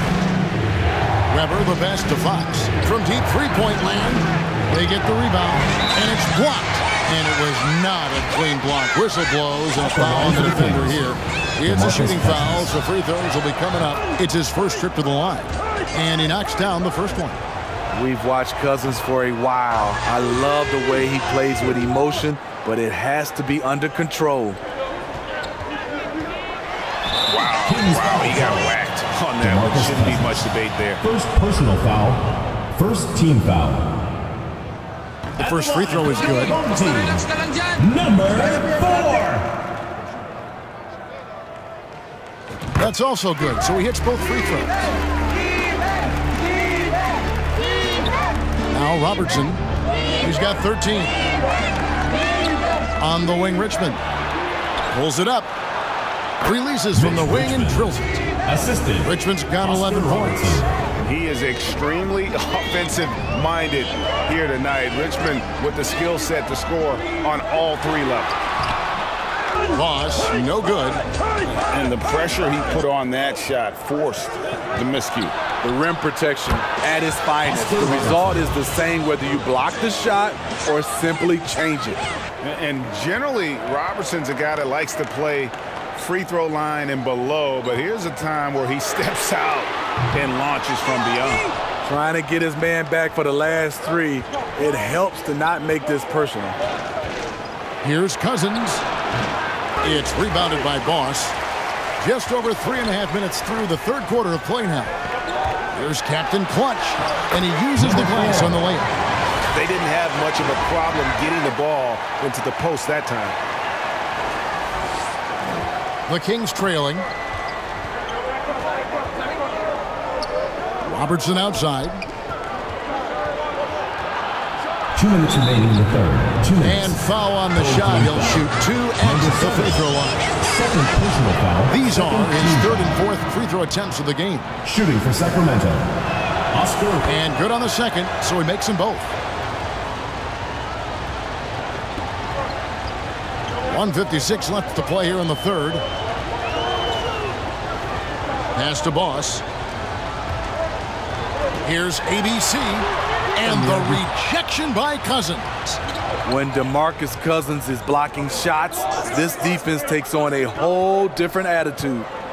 Webber the best to Fox. From deep three-point land, they get the rebound, and it's blocked. And it was not a clean block. Whistle blows and a foul on the defender here. It's a shooting foul, so free throws will be coming up. It's his first trip to the line. And he knocks down the first one. We've watched Cousins for a while. I love the way he plays with emotion, but it has to be under control. Wow, wow, he got whacked on that one. Shouldn't be much debate there. First personal foul. First team foul. The first free throw is good. Team. Relax ka lang dyan. Number four. That's also good, so he hits both free throws. Now Robertson, he's got 13. On the wing, Richmond. Pulls it up. Releases from the wing and drills it. Assisted. Richmond's got 11 points. Robertson. He is extremely offensive-minded here tonight. Richmond with the skill set to score on all three levels. Boss, no good. And the pressure he put on that shot forced the miscue. The rim protection at its finest. The result is the same whether you block the shot or simply change it. And generally, Robertson's a guy that likes to play free throw line and below, but here's a time where he steps out and launches from beyond. Trying to get his man back for the last three, it helps to not make this personal. Here's Cousins. It's rebounded by Boss. Just over three and a half minutes through the third quarter of play now. Here's Captain Clutch, and he uses the glass on the layup. They didn't have much of a problem getting the ball into the post that time. The Kings trailing. Robertson outside. Two minutes remaining in the third. Two minutes. And foul on the shot. He'll shoot two at the free throw line. Second personal foul. These are his third and fourth free throw attempts of the game. Shooting for Sacramento. Oscar And good on the second, so he makes them both. 156 left to play here in the third. Pass to Boss. Here's ABC. And the rejection by Cousins. When DeMarcus Cousins is blocking shots, this defense takes on a whole different attitude.